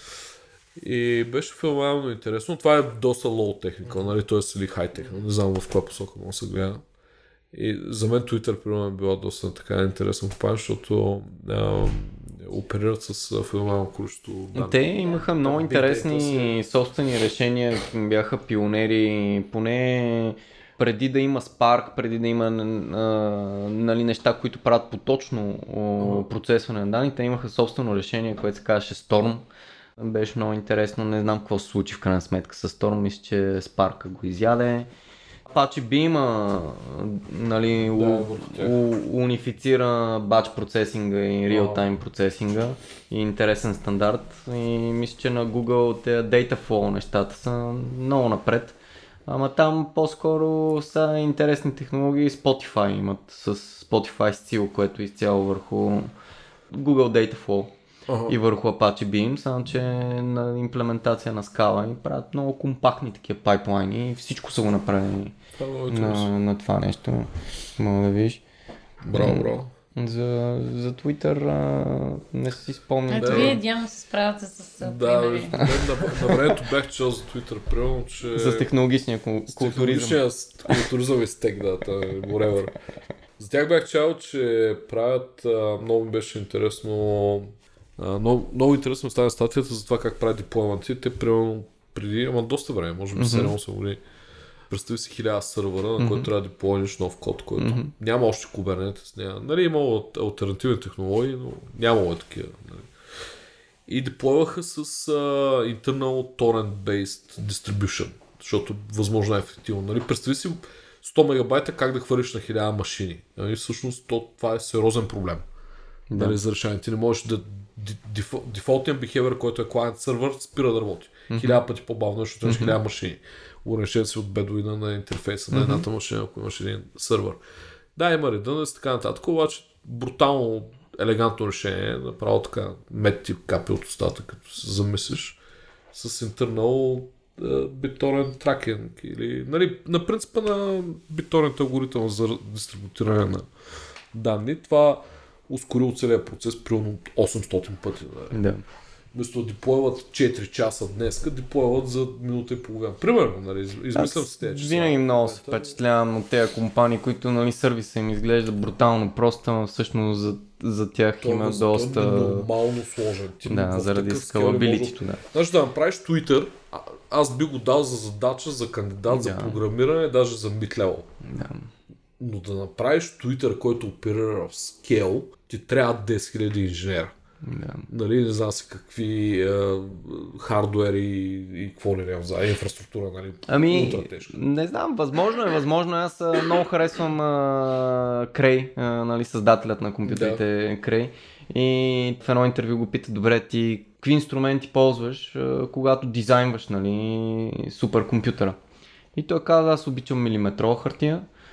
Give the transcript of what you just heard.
И беше филмално интересно. Това е доста low техника, нали? т.е. или high техника. Не знам в каква посока може да се гледа. И за мен Twitter, примерно, е била доста така интересна компания, защото а, оперират с филмално количество данни. Те имаха много интересни собствени решения, бяха пионери, поне преди да има Spark, преди да има а, нали, неща, които правят поточно uh-huh. процесване на данните, имаха собствено решение, което се казваше Storm. Беше много интересно, не знам какво се случи в крайна сметка с Storm, мисля, че Spark го изяде. Apache Beam нали, да, у, у, унифицира батч процесинга и реал-тайм процесинга и интересен стандарт. И мисля, че на Google те Data Flow нещата са много напред. Ама там по-скоро са интересни технологии. Spotify имат с Spotify Steel, което е изцяло върху Google Dataflow uh-huh. и върху Apache Beam, само че на имплементация на скала и правят много компактни такива пайплайни и всичко са го направили е на, на това нещо. Мога да видиш. Браво, браво. За, за Twitter а, не си спомням. Ето да. вие идеално се справяте с Да, примери. на, на времето бях чел за Twitter, примерно, че... С технологичния културизъм. С културизъм и стек, да, whatever. За тях бях чел, че правят, а, много ми беше интересно, а, много, много интересно стана статията за това как правят дипломати. Те, примерно, преди, ама доста време, може би 7-8 години, представи си хиляда сървъра, на mm-hmm. който трябва да деплойнеш нов код, който mm-hmm. няма още Kubernetes. Няма. Нали, имало альтернативни технологии, но нямало е такива. Нали. И деплойваха с uh, internal torrent-based distribution, защото възможно е ефективно. Нали. Представи си 100 мегабайта как да хвърлиш на 1000 машини. Нали, всъщност то, това е сериозен проблем. Да. Нали, за решение. Ти не можеш да дефолтният behavior, който е client сервер, спира да работи. Mm-hmm. Хиляда пъти по-бавно, защото имаш хиляда машини ограничен си от бедуина на интерфейса на едната машина, ако имаш един сървър. Да, има редънес и така нататък, обаче брутално елегантно решение, направо така мет ти капи от устата, като се замислиш с internal биторен тракинг или нали, на принципа на биторент алгоритъм за дистрибутиране на данни. Това ускорило целият процес примерно 800 пъти. Да. да вместо да деплойват 4 часа днес, деплойват за минута и половина. Примерно, нали, измислям се тези часа. Винаги много се впечатлявам от тези компании, които нали, сервиса им изглежда брутално просто, но всъщност за, за тях това, има доста... Е нормално сложен. Ти да, заради скалабилитито. Да. Значи да направиш Twitter, аз би го дал за задача за кандидат да. за програмиране, даже за mid Да. Но да направиш Twitter, който оперира в скел, ти трябва 10 000 инженера. Да. Нали, не знам си какви е, хардуери и какво ли не за инфраструктура, нали? Ами, не знам, възможно е, възможно е. Аз много харесвам а, Крей, а, нали, създателят на компютрите да. Крей. И в едно интервю го пита, добре, ти какви инструменти ползваш, а, когато дизайнваш, нали, суперкомпютъра? И той каза, аз обичам милиметрова хартия,